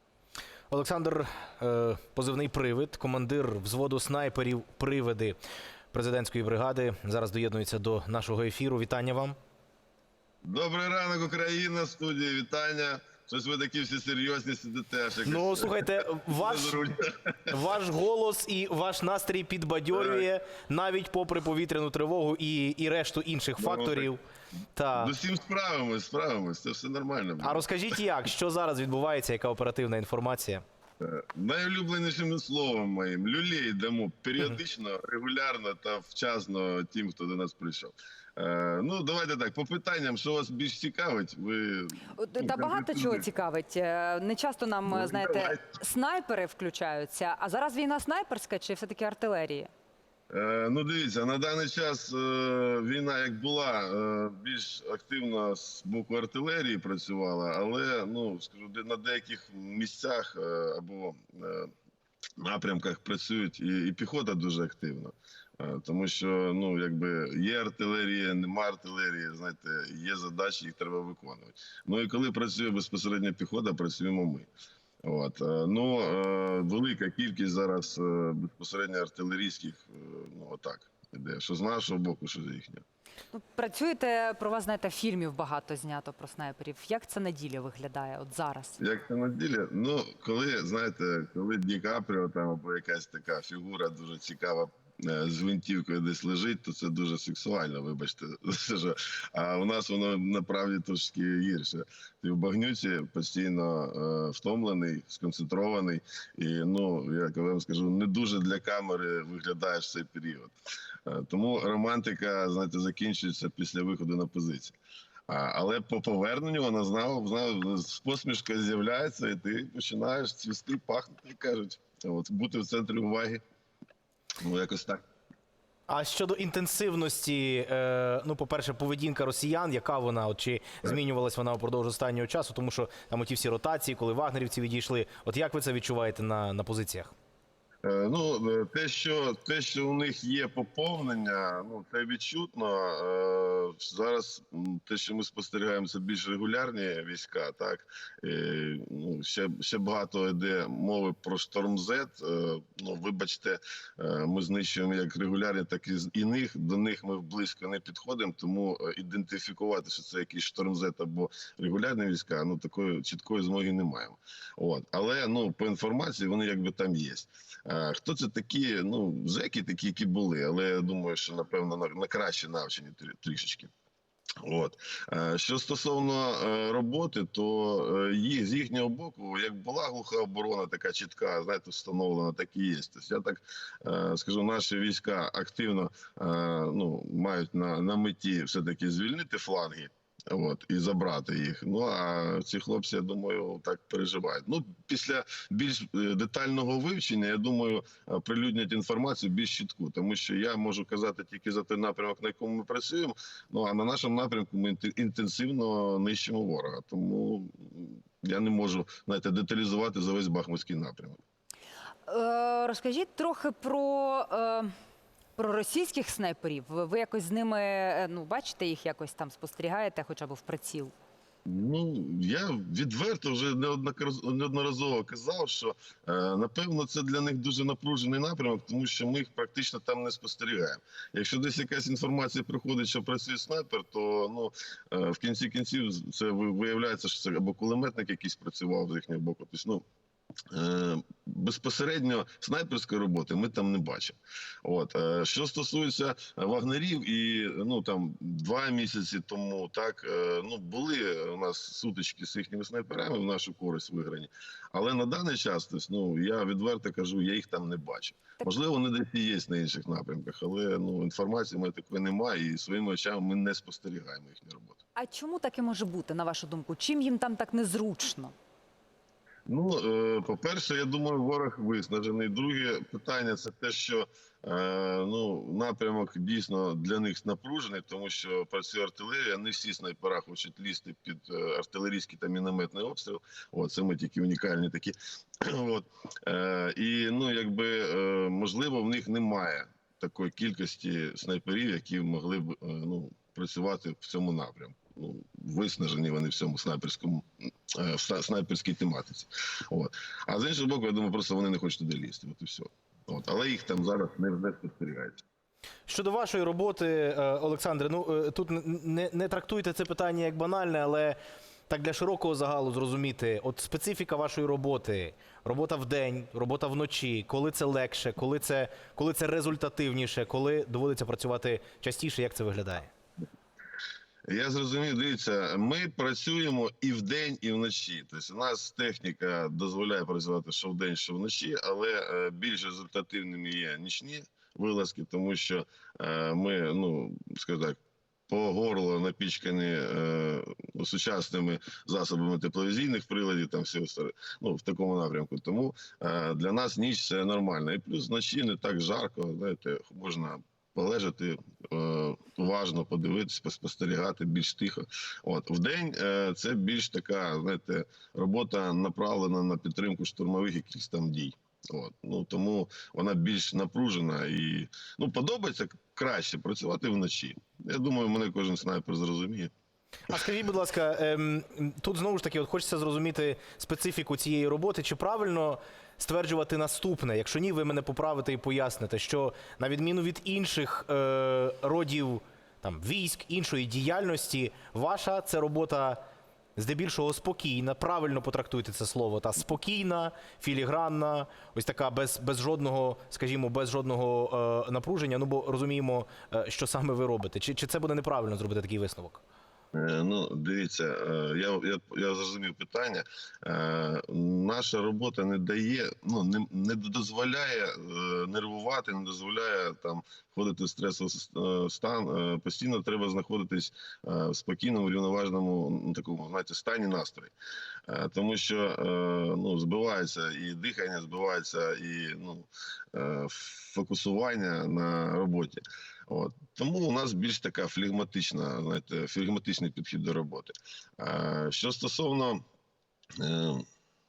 Олександр, е, позивний привид, командир взводу снайперів привиди президентської бригади. Зараз доєднується до нашого ефіру. Вітання вам. Добрий ранок, Україна, студія, вітання. Щось ви такі всі серйозні сидите. Ну слухайте, ваш, ваш голос і ваш настрій підбадьорює навіть попри повітряну тривогу і, і решту інших Ну, факторів. Та З усім справимось, справимось, це все нормально. буде. а розкажіть, як що зараз відбувається? Яка оперативна інформація? Найулюбленішим словом моїм люлей дамо періодично, регулярно та вчасно тим, хто до нас прийшов. Е, ну, давайте так, по питанням, що вас більш цікавить, ви. Та багато чого цікавить. Е, Не часто нам, Ну, знаєте, давайте. снайпери включаються. А зараз війна снайперська чи все-таки артилерії? Е, Ну, дивіться, на даний час е, війна як була е, більш активно з боку артилерії працювала, але ну скажу, на деяких місцях або напрямках працюють і, і піхота дуже активно. Тому що ну якби є артилерія, нема артилерії, знаєте, є задачі, їх треба виконувати. Ну і коли працює безпосередньо піхота, працюємо ми. От е, ну е, велика кількість зараз е, безпосередньо артилерійських, ну отак іде. Що з нашого боку, що з їхнього. Ну, працюєте про вас, знаєте, фільмів багато знято про снайперів. Як це на ділі виглядає от зараз? Як це на ділі? Ну коли знаєте, коли Ді Капріо там або якась така фігура дуже цікава. Е, З гвинтівкою десь лежить, то це дуже сексуально, вибачте. що- А у нас воно направді трошки гірше. Ти в багнюці постійно е, втомлений, сконцентрований, і ну я вам скажу, не дуже для камери виглядаєш цей період. Е, Тому романтика, знаєте, закінчується після виходу на позицію. А, але по поверненню вона знала, знала, з посмішкою з'являється, і ти починаєш цвісти, пахнути, кажуть. От бути в центрі уваги. Ну, якось так. А щодо інтенсивності, е, ну, по-перше, поведінка росіян, яка вона, от чи змінювалась вона упродовж останнього часу, тому що там оті всі ротації, коли вагнерівці відійшли. От як ви це відчуваєте на, на позиціях? Е, Ну, е, те, що те, що у них є поповнення, ну це відчутно. Е, Зараз те, що ми спостерігаємо, це більш регулярні війська. Так ну ще ще багато йде мови про шторм Z. Ну вибачте, ми знищуємо як регулярні, так і з і них. До них ми близько не підходимо. Тому ідентифікувати, що це якийсь шторм Z або регулярні війська, ну такої чіткої змоги не маємо. От але ну по інформації вони якби там є. Е, Хто це такі? Ну, зеки такі, які були, але я думаю, що напевно на, краще навчені трішечки. От Е, що стосовно е, роботи, то їх з їхнього боку, як була глуха оборона, така чітка, знаєте, встановлена, так і є. Тобто я так скажу, наші війська активно ну мають на, на меті все таки звільнити фланги. От і забрати їх. Ну а ці хлопці, я думаю, так переживають. Ну після більш е, детального вивчення, я думаю, е, прилюднять інформацію більш чітку, тому що я можу казати тільки за той напрямок, на якому ми працюємо. Ну а на нашому напрямку ми інтенсивно нищимо ворога. Тому я не можу знаєте, деталізувати за весь бахмутський напрямок. Е, розкажіть трохи про, про російських снайперів. Ви, якось з ними е, ну, бачите їх якось там спостерігаєте, хоча б в приціл? Ну я відверто вже неодноразово казав, що е, напевно це для них дуже напружений напрямок, тому що ми їх практично там не спостерігаємо. Якщо десь якась інформація приходить, що працює снайпер, то ну е, в кінці кінців це ви- виявляється, що це або кулеметник якийсь працював з їхнього боку. Тобто, ну безпосередньо снайперської роботи ми там не бачимо. От е, що стосується вагнерів, і ну там два місяці тому так е, ну були у нас сутички з їхніми снайперами в нашу користь виграні. Але на даний час, тобто, ну я відверто кажу, я їх там не бачу. Можливо, вони десь і є на інших напрямках, але ну інформації мене такої немає, і своїми очами ми не спостерігаємо їхню роботу. А чому так і може бути, на вашу думку? Чим їм там так незручно? Ну, е, по-перше, я думаю, ворог виснажений. Друге питання це те, що е, ну, напрямок дійсно для них напружений, тому що працює артилерія. Не всі снайпера хочуть лізти під е, артилерійський та мінометний обстріл. От, це ми тільки унікальні такі. От. І ну, якби можливо, в них немає такої кількості снайперів, які могли б ну, працювати в цьому напрямку. Ну, виснажені вони в цьому снайперському е, снайперській тематиці. От. А з іншого боку, я думаю, просто вони не хочуть туди лізти. От і все. От. Але їх там зараз не, не спостерігається. Щодо вашої роботи, е, Олександре, ну е, тут не, не трактуйте це питання як банальне, але так для широкого загалу зрозуміти, от специфіка вашої роботи, робота вдень, робота вночі, коли це легше, коли це, коли це результативніше, коли доводиться працювати частіше, як це виглядає? Я зрозумів, дивіться, ми працюємо і вдень, і вночі. Тобто у нас техніка дозволяє працювати що вдень, що вночі, але е, більш результативними є нічні вилазки, тому що е, ми, ну скажімо так, по горло напічкані е, сучасними засобами тепловізійних приладів, там старе- ну, в такому напрямку. Тому е, для нас ніч це нормально. І плюс вночі не так жарко, знаєте, можна полежати е, уважно, подивитися, поспостерігати більш тихо. От в е, це більш така, знаєте, робота направлена на підтримку штурмових якихось там дій. От ну тому вона більш напружена і ну подобається краще працювати вночі. Я думаю, мене кожен снайпер зрозуміє. А скажіть, будь ласка, ем, тут знову ж таки, от хочеться зрозуміти специфіку цієї роботи. Чи правильно стверджувати наступне? Якщо ні, ви мене поправите і поясните, що на відміну від інших е, родів там військ, іншої діяльності, ваша це робота здебільшого спокійна. Правильно потрактуйте це слово. Та спокійна, філігранна, ось така без, без жодного, скажімо, без жодного е, напруження. Ну бо розуміємо, е, що саме ви робите. Чи, чи це буде неправильно зробити такий висновок? Е, Ну, дивіться, е, я, я, я зрозумів питання. Е, Наша робота не дає, ну не, не дозволяє нервувати, не дозволяє там входити в стресовий стан. Постійно треба знаходитись в спокійному, рівноважному такому, знаєте, стані настрою. Е, Тому що е, ну, збивається і дихання, збивається і ну, е, фокусування на роботі. От. Тому у нас більш така флегматична, знаєте, флегматичний підхід до роботи. Що стосовно